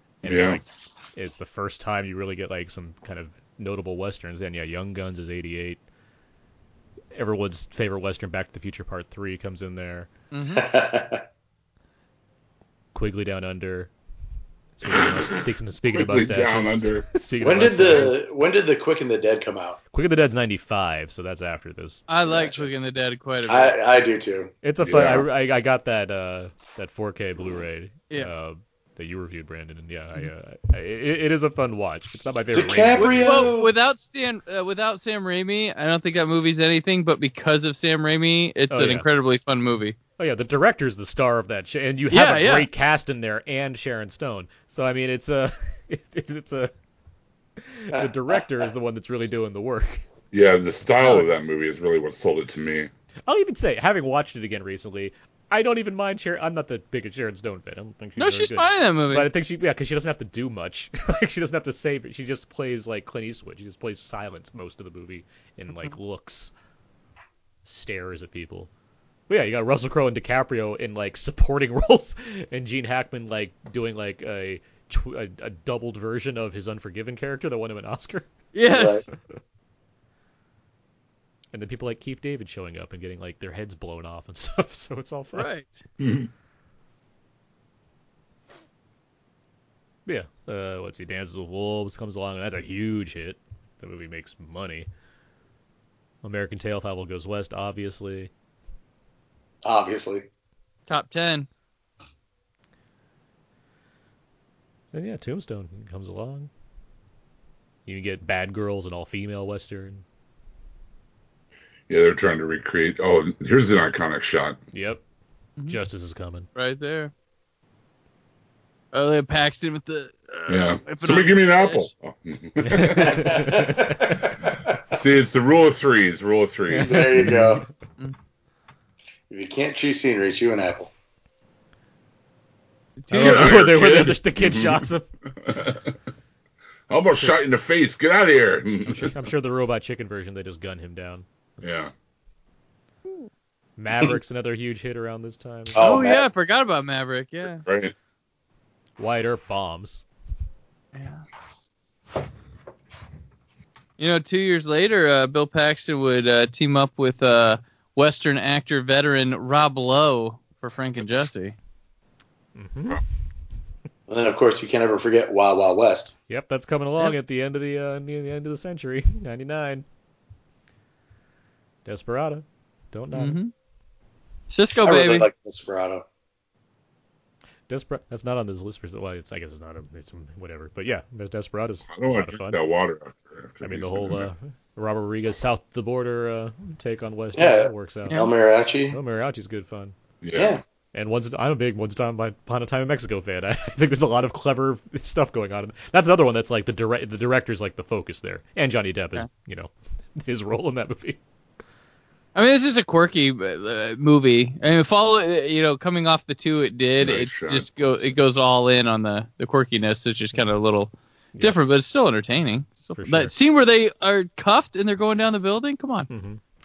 and Yeah. it's like it's the first time you really get like some kind of notable westerns. And yeah, Young Guns is '88. Everyone's favorite western, Back to the Future Part Three, comes in there. hmm Quigley Down Under. Speaking of, speaking, speaking of mustaches. down under. Speaking when of did the when did the Quick and the Dead come out? Quick and the Dead's 95, so that's after this. I like Gotcha. Quick and the Dead quite a bit. I I do too. It's a fun. Yeah. I, I, I got that uh, that 4K Blu-ray. Yeah. Uh, that you reviewed, Brandon, and yeah, I, uh, I, it, it is a fun watch. It's not my favorite. DiCaprio- Raimi well, without Stan, uh, without Sam Raimi, I don't think that movie's anything. But because of Sam Raimi, it's Oh, an yeah. incredibly fun movie. Oh yeah, the director's the star of that, sh- and you have Yeah, a yeah. great cast in there, and Sharon Stone. So I mean, it's a, it, it's a. Uh, the director is the one that's really doing the work. Yeah, the style oh. of that movie is really what sold it to me. I'll even say, having watched it again recently, I don't even mind Sharon. I'm not the biggest Sharon Stone fan. I don't think she's no, very she's good. fine in that movie. But I think she, yeah, because she doesn't have to do much. like she doesn't have to say, it. She just plays like Clint Eastwood. She just plays silence most of the movie and like mm-hmm. looks, stares at people. But yeah, you got Russell Crowe and DiCaprio in like supporting roles, and Gene Hackman like doing like a tw- a, a doubled version of his Unforgiven character that won him an Oscar. yes. And then people like Keith David showing up and getting like their heads blown off and stuff. So it's all fun. Right. Yeah. Uh, let's see. Dances with Wolves comes along, and that's a huge hit. The movie makes money. American Tail Fievel Goes West, obviously. Obviously. Top ten. And yeah, Tombstone comes along. You get Bad Girls, and all-female western. Yeah, they're trying to recreate. Oh, here's an iconic shot. Yep. Mhm. Justice is coming. Right there. Oh, they Paxton with the. Uh, Yeah. whipping Somebody on give me an the apple. Oh. See, it's the rule of threes. Rule of threes. there you go. If you can't chew scenery, chew an apple. Two yeah. where, they, where kid. the, the kid Mhm. shocks him. I almost shot in the face. Get out of here. I'm sure, I'm sure the Robot Chicken version, they just gun him down. yeah. Maverick's another huge hit around this time. Oh, Oh, man. yeah, I forgot about Maverick. Yeah. Right. Wyatt Earp bombs. Yeah. You know, two years later, uh, Bill Paxton would uh, team up with uh, Western actor veteran Rob Lowe for Frank and Jesse. hmm And then, of course, you can't ever forget Wild Wild West. Yep, that's coming along Yep. at the end of the uh, near the end of the century, '99. Desperado, don't know. hmm Cisco I really like Desperado. Desper- that's not on this list for well, it's I guess it's not a, it's whatever. But yeah, Desperado's I a don't lot want of to fun. drink that water after. after I mean, the whole uh, Robert Rodriguez south the border uh, take on West Yeah. that works out. Yeah. El Mariachi. Oh, mariachi's good fun. Yeah. yeah. And once I'm a big once upon upon a time in Mexico fan. I think there's a lot of clever stuff going on. That's another one that's like the direct the director's like the focus there, and Johnny Depp is Yeah. you know his role in that movie. I mean, this is a quirky uh, movie. I mean, follow you know, coming off the two it did, Nice it's shot. just go it goes all in on the the quirkiness. It's just kind of a little different, but it's still entertaining. So, sure. That scene where they are cuffed and they're going down the building. Come on. hmm